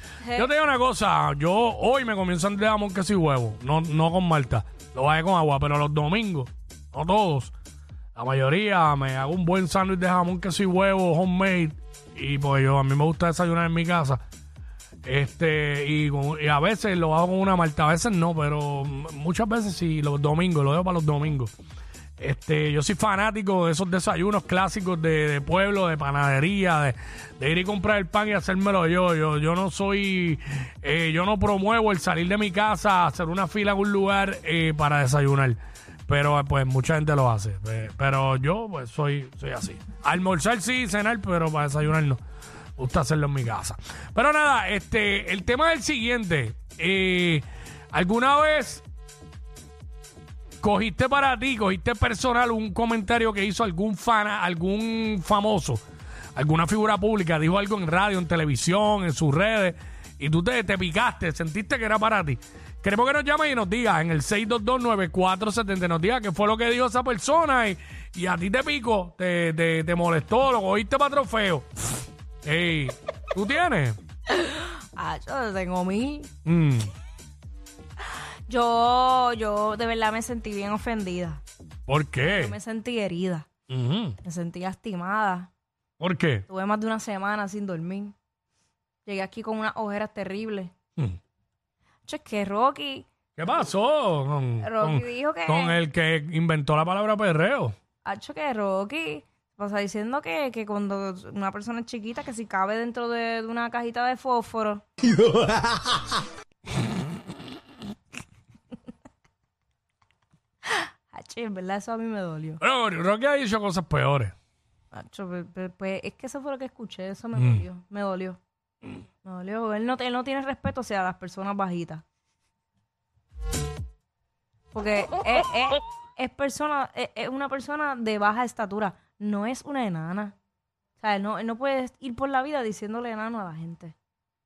Yo te digo una cosa, yo hoy me comí un sándwich de jamón, queso y huevo, no, no con malta, lo bajé con agua, pero los domingos, no todos, la mayoría me hago un buen sándwich de jamón, queso y huevo, homemade, y pues yo, a mí me gusta desayunar en mi casa. Este, y, a veces lo hago con una malta, a veces no, pero muchas veces sí, los domingos, lo dejo para los domingos. Este, yo soy fanático de esos desayunos clásicos de, de pueblo, de panadería, de, de ir y comprar el pan y hacérmelo yo. Yo, yo no soy, eh, yo no promuevo el salir de mi casa, hacer una fila en un lugar eh, para desayunar. Pero pues mucha gente lo hace. Pe- Pero yo pues soy, soy así. Almorzar sí, cenar, pero para desayunar no. Gusta hacerlo en mi casa. Pero nada, este, el tema del siguiente. eh, ¿Alguna vez cogiste para ti, cogiste personal un comentario que hizo algún fan, algún famoso, alguna figura pública, dijo algo en radio, en televisión, en sus redes, y tú te, te picaste, sentiste que era para ti. Queremos que nos llames y nos digas en el 6229470, nos diga qué fue lo que dijo esa persona y, y a ti te picó, te, te, te molestó, lo cogiste para trofeo. Ey, ¿tú tienes? Ah, yo tengo mil. Mm, Yo, yo de verdad me sentí bien ofendida. ¿Por Yo qué? me sentí herida. Me sentí lastimada. ¿Por qué? Tuve más de una semana sin dormir. Llegué aquí con unas ojeras terribles. Mm. Che, es que Rocky, ¿Qué pasó con, Rocky con- dijo que... con el que inventó la palabra perreo? Hacho, que Rocky pasa diciendo que, que cuando una persona es chiquita, que si cabe dentro de, de una cajita de fósforo. Hacho, en verdad eso a mí me dolió. Pero Rocky ha dicho cosas peores. Pues, es que eso fue lo que escuché, eso me Mm. dolió, me dolió. Me dolió. Él no, él no tiene respeto hacia las personas bajitas. Porque es, es- es persona, es, es una persona de baja estatura, no es una enana. O sea, él no, él no puede ir por la vida diciéndole enano a la gente.